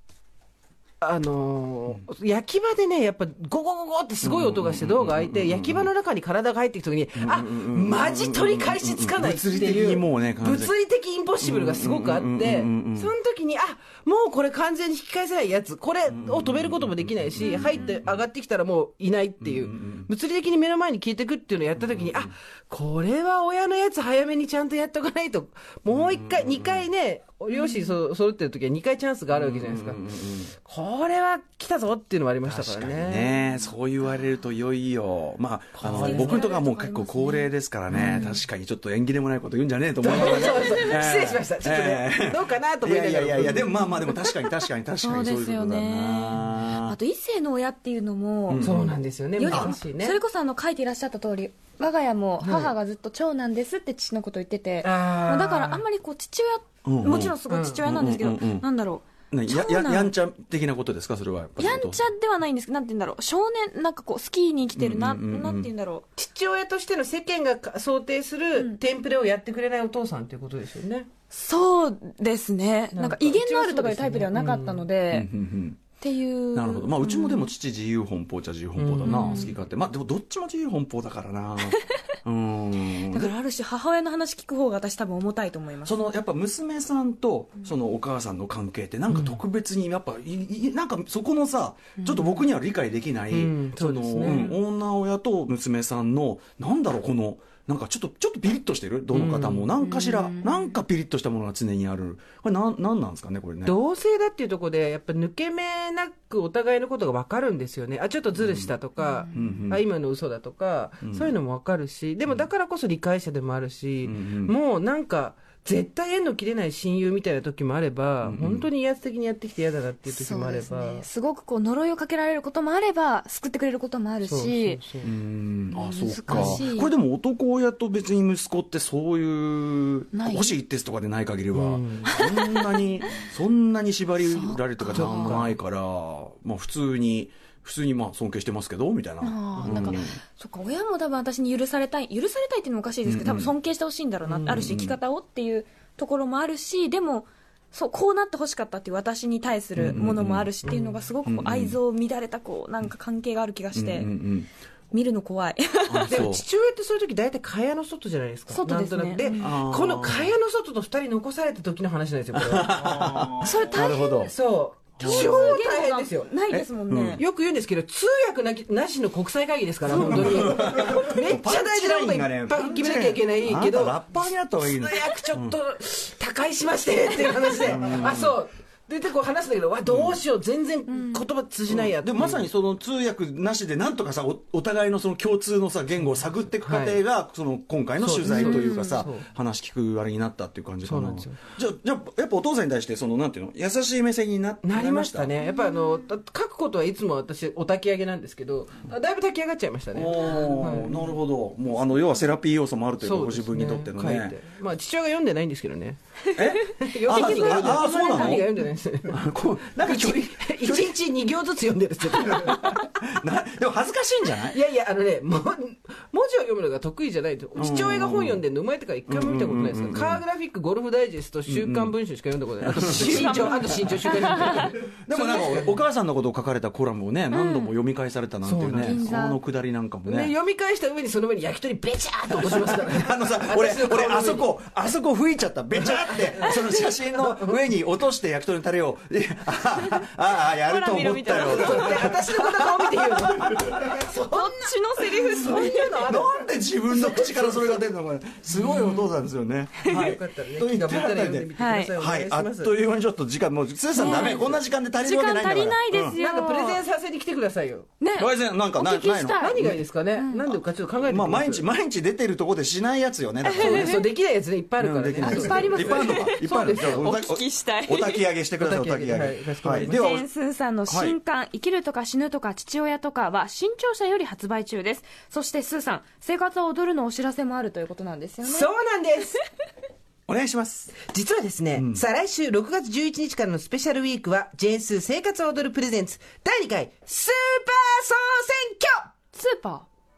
あのー焼き場でね、やっぱゴゴゴゴってすごい音がして、ドアが開いて、焼き場の中に体が入っていくときに、あマジ取り返しつかないっていう、物理的にもうね完物全に理的インポッシブルがすごくあっうんうんうんて、うんうんうんその時に、あもうこれ完全に引き返せないやつ、これを止めることもできないし、入って上がってきたらもういないっていう、物理的に目の前に消えてくっていうのをやった時に、あこれは親のやつ早めにちゃんとやっとかないと、もう一回、二回ね、両親そ揃ってる時は二回チャンスがあるわけじゃないですか。これは来たぞっていうのはありました確かからにね。ね、そう言われるといよいよ、まあ、あのそうですね僕とかもう結構高齢ですからね、確かにちょっと縁起でもないこと言うんじゃねえと思いながらね そうそう失礼しました。ちょっとね、ええどうかなとい思いなやがら。いやいやいや、でもまあまあ、でも確かに確かに確かにそういうことだあな。と異性の親っていうのも、んそうなんですよね、より難しいね。それこそあの書いていらっしゃった通り我が家も母がずっと長男ですって父のこと言ってて、あーもうだからあんまりこう父うん親、うんもちろんすごい父親なんですけど、うんうんうんなんだろう、ねや長や男やんちゃ的なことですか、それは。やっぱりやんちゃではないんですけどなんて言うんだろう少年なんかこうスキーに生きてるな、うんうんうんうんなんて言うんだろう父親としての世間がか想定するテンプレをやってくれないお父さんということですよね。そうですねななんんかか威厳のあるとかいうタイプではなかったのでうんうんうんっていうなるほど、まあ、うちもでも父自由奔放っちゃ自由奔放だな、好き勝手、まあ、でもどっちも自由奔放だからな。 うんだからある種母親の話聞く方が私多分重たいと思いますそのやっぱ娘さんとそのお母さんの関係ってなんか特別にやっぱいいなんかそこのさちょっと僕には理解できないうんそそのうですねうん女親と娘さんのなんだろうこのなんかちょっとちょっとピリッとしてるどの方もなんかしらなんかピリッとしたものが常にあるこれなんなんなんですかねこれね。同性だっていうところで、やっぱ抜け目なくお互いのことが分かるんですよね。あ、ちょっとズルしたとか、うんうんあ今の嘘だとか、そういうのも分かるし、でもだからこそ理解者でもあるし、もうなんか、絶対縁の切れない親友みたいな時もあれば、本当に威圧的にやってきて嫌だなっていう時もあれば。そうですねすごくこう呪いをかけられることもあれば救ってくれることもあるしそうそうそううんあそうか難しいこれでも男親と別に息子ってそういうない星一徹とかでない限りは、うんそんなにそんなに縛りられるとかそっかないからまあ普通に普通にまあ尊敬してますけどみたいなああなんか、うんそっか親も多分私に許されたい許されたいっていうのもおかしいですけど、うんう多ん分尊敬してほしいんだろうな、ある種生き方をっていうところもあるしでもそうこうなってほしかったっていう私に対するものもあるしっていうのがすごくこう愛憎乱れたこうなんか関係がある気がして、うんうん見るの怖いうんあでそうも父親ってそういう時大体蚊帳の外じゃないですか。外ですねなんとなくで、んこの蚊帳の外と二人残された時の話なんですよ、これは。それな大るほ変どそう。超言語大変ですよが。ないですもんね、よく言うんですけど、通訳なきなしの国際会議ですから、本当に。 めっちゃ大事なこといっぱい決めなきゃいけないけあど、んたラッパーになった方がいい通の訳ちょっと、他界しましてっていう話で、あ、そう。出てこう話すんだけど、わ、どうしよう、全然言葉通じないやってでいうもまさにその通訳なしでなんとかさおお互いのその共通のさ言語を探っていく過程が、その今回の取材というかさそうそう話聞くあれになったっていう感じかなそうなんですよじゃあじゃあやっぱお父さんに対してそのなんていうの優しい目線にななりましたね。やっぱあの、た書くことはいつも私、お焚き上げなんですけど、あだいぶ炊き上がっちゃいましたね。おーなるほどもうあの要はセラピー要素もあるというかそごうです自ね分にとっての書いねてまあ、父親が読んでないんですけどね。え あ要するにあああそうなの何が読んでないんですよ こうなんか一日一日二行ずつ読んでる って言ってたなでも恥ずかしいんじゃないいやいや、あのね、も文字を読むのが得意じゃないと、父親が本読んでるのうまいとか一回も見たことないですから、カーグラフィック、ゴルフダイジェスト、週刊文春しか読んだことない、あと身 長、あと身長、週刊文春。でもなんかお母さんのことを書かれたコラムをね何度も読み返されたなんていうね、うんそのくだりなんかもね、ね読み返した上にその上に焼き鳥べちゃーっと落としますからね あのさ俺私の顔の上俺にあそこあそこ吹いちゃったべちゃってその写真の上に落として焼き鳥のタレをえああああやると思ったよほら見ろ見ろそうで私のこと顔見て言うのそんこっちのセリフそういうのある なんで自分の口からそれが出るのこれすごいお父さんですよね、はいよかったらねとい気ったが向いあたらたり読んでみでてください、おは願いいしあっますという間にちょっと時間もうスーさんダメこんな時間で足り時るわけ間ないん足だからりないですよ、なんかプレゼンさせに来てくださいよねプレゼンなんかなお聞きしたいな何がいいですかね、なんでかちょっと考えてみままあす毎日毎日出てるとこでしないやつよねだからそうねねそうできないやつねいっぱいあるからね、できないいっぱいありますいっぱいあるのか。いっぱいあそうでる。すよじゃあたお聞きしたいお焚き上げしてください。おお焚焚きき上上げげ。はい。でジはェ、ーン・スンさんの新刊、生きるとか死ぬとか父親とかは新潮社より発売中です。そしてスーさん、生活は踊るのお知らせもあるということなんですよね。そうなんですお願いします。実はですね、さあ来週6月11日からのスペシャルウィークは、ジェーンスー生活を踊るプレゼンツ、第2回、スーパー総選挙スーパ